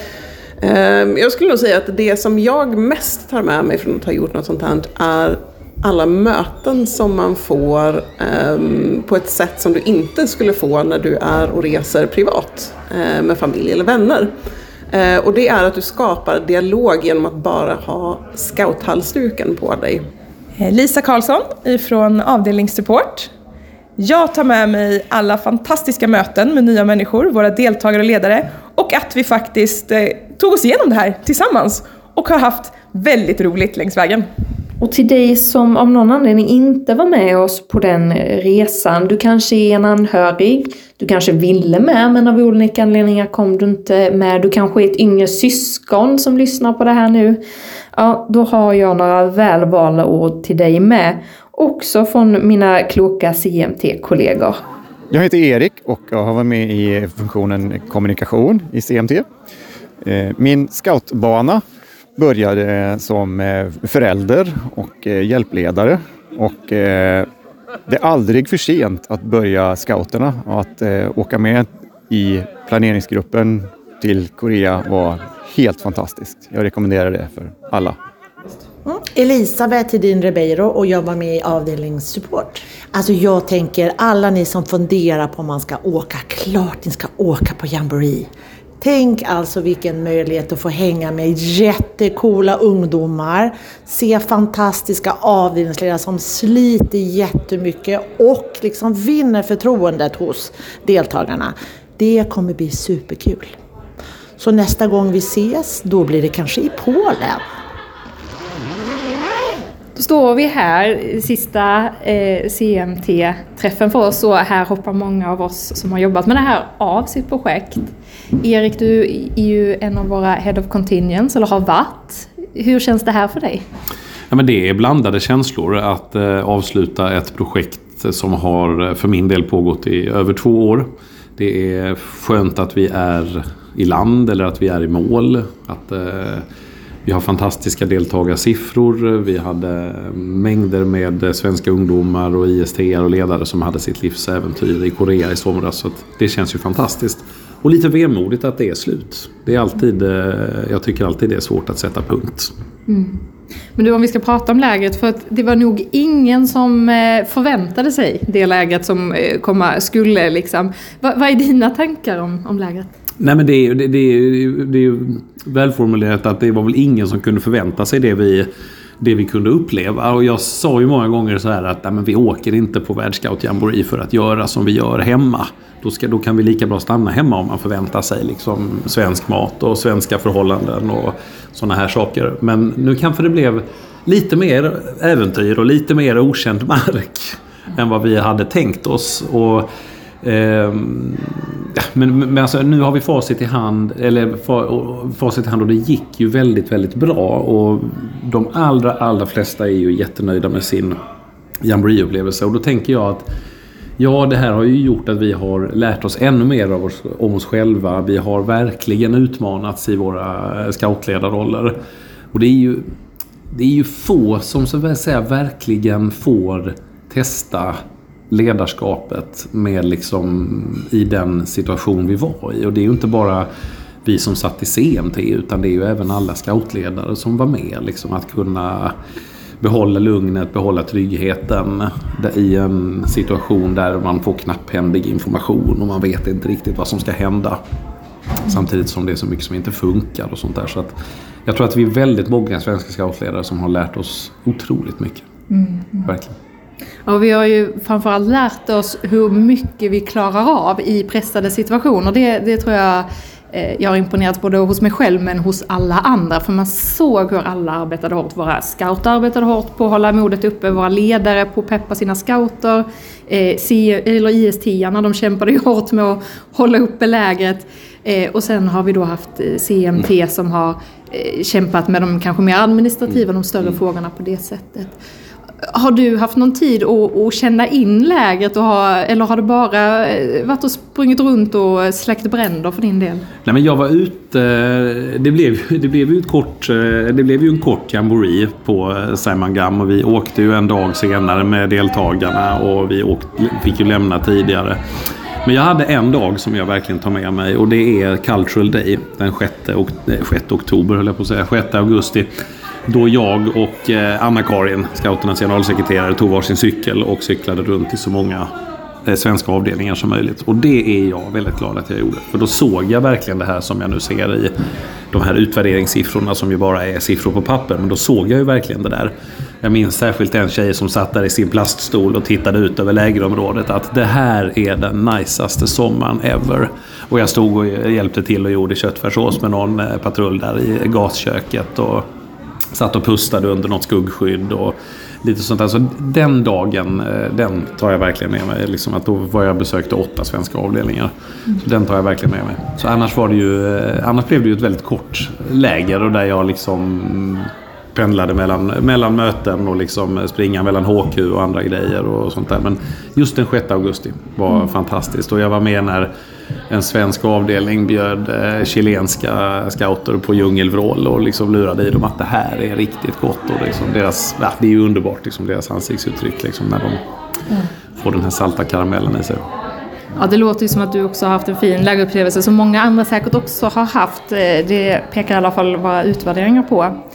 Ehm, jag skulle nog säga att det som jag mest tar med mig från att ha gjort något sånt här är alla möten som man får ehm, på ett sätt som du inte skulle få när du är och reser privat eh, med familj eller vänner. Eh, och det är att du skapar dialog genom att bara ha scouthalsduken på dig. Eh, Lisa Karlsson ifrån avdelningssupport. Jag tar med mig alla fantastiska möten med nya människor, våra deltagare och ledare och att vi faktiskt eh, tog oss igenom det här tillsammans och har haft väldigt roligt längs vägen. Och till dig som av någon anledning inte var med oss på den eh, resan, du kanske är en anhörig, du kanske ville med men av olika anledningar kom du inte med, du kanske är ett yngre syskon som lyssnar på det här nu. Ja, då har jag några välvalda ord till dig med, också från mina kloka CMT-kollegor. Jag heter Erik och jag har varit med i funktionen kommunikation i CMT. Eh, min scoutbana började som eh, förälder och eh, hjälpledare. Och det är aldrig för sent att börja scouterna och att åka med i planeringsgruppen till Korea var helt fantastiskt. Jag rekommenderar det för alla. Mm. Elisabeth Hedin Ribeiro och jag var med i avdelningssupport. Alltså jag tänker alla ni som funderar på om man ska åka, klart ni ska åka på Jamboree. Tänk alltså vilken möjlighet att få hänga med jättekola ungdomar, se fantastiska avdelningsledare som sliter jättemycket och liksom vinner förtroendet hos deltagarna. Det kommer bli superkul. Så nästa gång vi ses, då blir det kanske i Polen. Då står vi här, sista eh, CMT-träffen för oss och här hoppar många av oss som har jobbat med det här av sitt projekt. Erik, du är ju en av våra Head of Contingents, eller har varit. Hur känns det här för dig? Ja, men det är blandade känslor att eh, avsluta ett projekt som har eh, för min del pågått i över två år. Det är skönt att vi är i land eller att vi är i mål. Att, eh, vi har fantastiska deltagarsiffror. Vi hade mängder med svenska ungdomar och IST och ledare som hade sitt livsäventyr i Korea i somras. Så det känns ju fantastiskt. Och lite vemodigt att det är slut. Det är alltid, eh, jag tycker alltid det är svårt att sätta punkt. Mm. Men du, om vi ska prata om lägret, för att det var nog ingen som eh, förväntade sig det lägret som eh, komma skulle. Liksom. Vad, vad är dina tankar om, om lägret? Nej men det är, det, det, är, det är ju välformulerat att det var väl ingen som kunde förvänta sig det vi, det vi kunde uppleva. Och jag sa ju många gånger så här att nej, men vi åker inte på världsscout jamboree för att göra som vi gör hemma. Då, ska, då kan vi lika bra stanna hemma om man förväntar sig liksom svensk mat och svenska förhållanden och sådana här saker. Men nu kanske det blev lite mer äventyr och lite mer okänd mark än vad vi hade tänkt oss. Och eh, ja, men, men alltså, nu har vi facit i hand, eller facit i hand och det gick ju väldigt, väldigt bra. Och de allra, allra flesta är ju jättenöjda med sin jamboree-upplevelse. Och då tänker jag att Ja, det här har ju gjort att vi har lärt oss ännu mer av oss, om oss själva. Vi har verkligen utmanats i våra eh, scoutledarroller. Och det är ju, det är ju få som så att säga verkligen får testa ledarskapet med liksom i den situation vi var i. Och det är ju inte bara vi som satt i CMT utan det är ju även alla scoutledare som var med. Liksom att kunna behålla lugnet, behålla tryggheten i en situation där man får knapphändig information och man vet inte riktigt vad som ska hända. Samtidigt som det är så mycket som inte funkar och sånt där. Så att jag tror att vi är väldigt många svenska scoutledare som har lärt oss otroligt mycket. Mm. Verkligen. Och vi har ju framförallt lärt oss hur mycket vi klarar av i pressade situationer. Det, det tror jag eh, jag har imponerats både hos mig själv men hos alla andra. För man såg hur alla arbetade hårt. Våra scouter arbetade hårt på att hålla modet uppe. Våra ledare på att peppa sina scouter. Eh, IS-10 de kämpade ju hårt med att hålla uppe lägret. Eh, och sen har vi då haft CMT som har kämpat med de kanske mer administrativa, de större frågorna på det sättet. Har du haft någon tid att, att känna in lägret och ha, eller har du bara eh, varit och sprungit runt och släckt bränder för din del? Nej men jag var ute, det blev, det blev ju ett kort, eh, det blev ju en kort jamboree på eh, och vi åkte ju en dag senare med deltagarna och vi åkt, fick ju lämna tidigare. Men jag hade en dag som jag verkligen tar med mig och det är Cultural Day den 6, 6 eh, oktober, höll jag på att säga, 6 augusti. Då jag och eh, Anna-Karin, scouternas generalsekreterare, tog varsin cykel och cyklade runt i så många eh, svenska avdelningar som möjligt. Och det är jag väldigt glad att jag gjorde. För då såg jag verkligen det här som jag nu ser i de här utvärderingssiffrorna som ju bara är siffror på papper. Men då såg jag ju verkligen det där. Jag minns särskilt en tjej som satt där i sin plaststol och tittade ut över lägerområdet. Att det här är den najsaste sommaren ever. Och jag stod och hjälpte till och gjorde köttfärssås med någon eh, patrull där i gasköket. Och Satt och pustade under något skuggskydd och lite sånt där. Så den dagen, eh, den tar jag verkligen med mig. Liksom att då var jag besökte åtta svenska avdelningar. Så den tar jag verkligen med mig. Så annars, var det ju, eh, annars blev det ju ett väldigt kort läger och där jag liksom pendlade mellan, mellan möten och liksom springa mellan HQ och andra grejer och sånt där. Men just den 6 augusti var mm. fantastiskt och jag var med när en svensk avdelning bjöd eh, chilenska scouter på djungelvrål och liksom lurade i dem att det här är riktigt gott. Och liksom deras, ja, det är ju underbart, liksom deras ansiktsuttryck liksom, när de mm. får den här salta karamellen i sig. Ja, det låter ju som att du också har haft en fin lägerupplevelse som många andra säkert också har haft. Eh, det pekar i alla fall våra utvärderingar på.